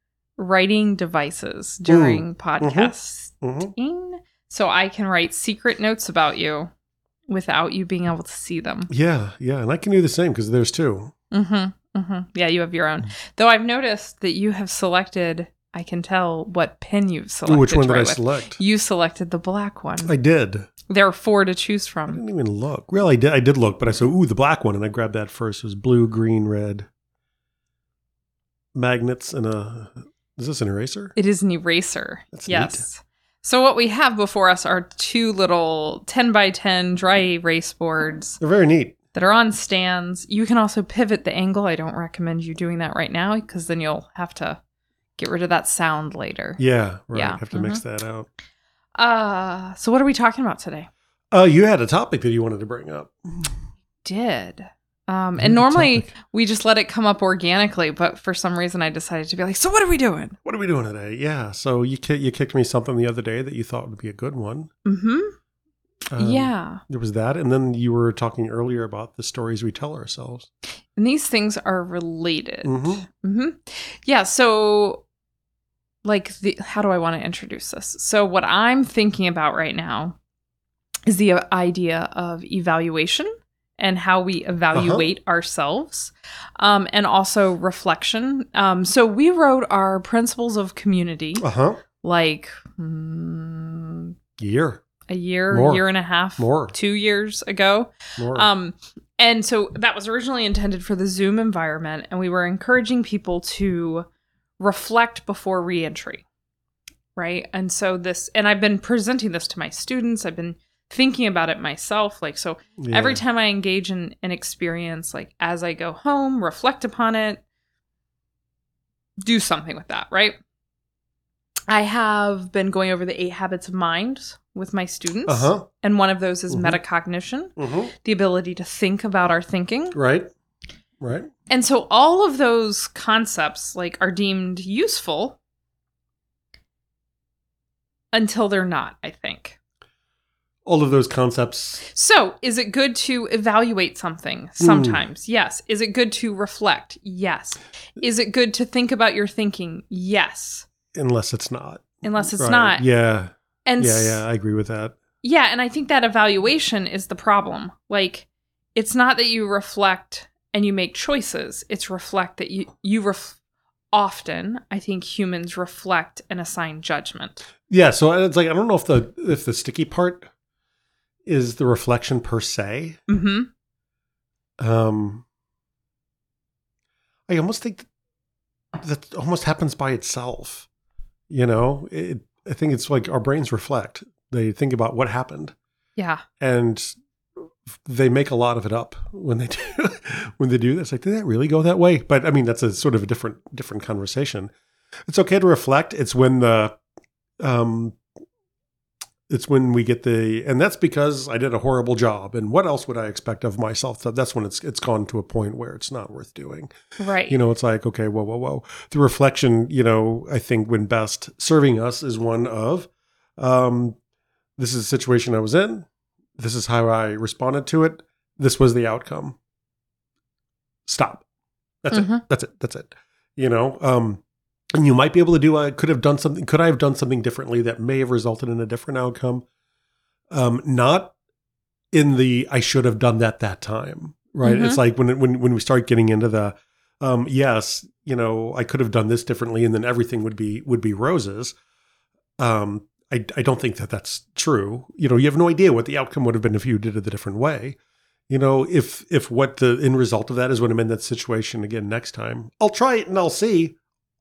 writing devices during podcasting hmm so I can write secret notes about you without you being able to see them. Yeah. Yeah. And I can do the same because there's two. Mm-hmm. Mm-hmm. Yeah, you have your own. Though I've noticed that you have selected, I can tell what pen you've selected. which one did I with. select? You selected the black one. I did. There are four to choose from. I didn't even look. Well, I did. I did look, but I said, "Ooh, the black one," and I grabbed that first. It was blue, green, red. Magnets and a. Is this an eraser? It is an eraser. That's neat. So what we have before us are two little 10 by 10 dry erase boards They're very neat. that are on stands. You can also pivot the angle. I don't recommend you doing that right now because then you'll have to get rid of that sound later. Yeah, right. Yeah, Have to mix that out. Uh, so what are we talking about today? Uh, you had a topic that you wanted to bring up. Did. Um, and normally we just let it come up organically, but for some reason I decided to be like, so what are we doing? What are we doing today? Yeah. So you ki- you kicked me something the other day that you thought would be a good one. Mm-hmm. Um, yeah. There was that, and then you were talking earlier about the stories we tell ourselves. And these things are related. Mhm. hmm Yeah. So, like, the how do I want to introduce this? So, what I'm thinking about right now is the idea of evaluation and how we evaluate ourselves, um, and also reflection. Um, so, we wrote our principles of community Uh huh. like mm, Year a year, More. year and a half, More. two years ago. more. Um, and so that was originally intended for the Zoom environment, and we were encouraging people to reflect before reentry, right? And so this, and I've been presenting this to my students. I've been thinking about it myself, like so. Yeah. Every time I engage in an experience, like as I go home, reflect upon it, do something with that, right? I have been going over the eight habits of mind with my students, Uh huh. and one of those is Mhm. metacognition hmm the ability to think about our thinking. Right. Right. And so all of those concepts like are deemed useful until they're not, I think. All of those concepts. So, is it good to evaluate something? Sometimes. Hmm. Yes. Is it good to reflect? Yes. Is it good to think about your thinking? Yes. Unless it's not. Unless it's Right. not. Yeah. And yeah. Yeah. I agree with that. Yeah, and I think that evaluation is the problem. Like it's not that you reflect and you make choices. It's reflect that you you ref- often I think humans reflect and assign judgment. Yeah. So it's like I don't know if the if the sticky part is the reflection per se. Mhm. Um. I almost think that, that almost happens by itself. You know, it, I think it's like our brains reflect. They think about what happened, Yeah. and they make a lot of it up when they do when they do this. Like, did that really go that way? But I mean, that's a sort of a different different conversation. It's okay to reflect. It's when the um it's when we get the and that's because I did a horrible job and what else would I expect of myself? That that's when it's it's gone to a point where it's not worth doing. Right. You know, it's like, okay, whoa, whoa, whoa. The reflection, you know, I think when best serving us is one of um this is a situation I was in. This is how I responded to it. This was the outcome. Stop. That's it. Mhm. That's it. That's it. You know, um, and you might be able to do. I could have done something. Could I have done something differently that may have resulted in a different outcome? Um, not in the I should have done that that time. Right. Mhm. It's like when when when we start getting into the um, yes, you know, I could have done this differently, and then everything would be would be roses. Um, I I don't think that that's true. You know, you have no idea what the outcome would have been if you did it a different way. You know, if if what the end result of that is when I'm in that situation again next time, I'll try it and I'll see.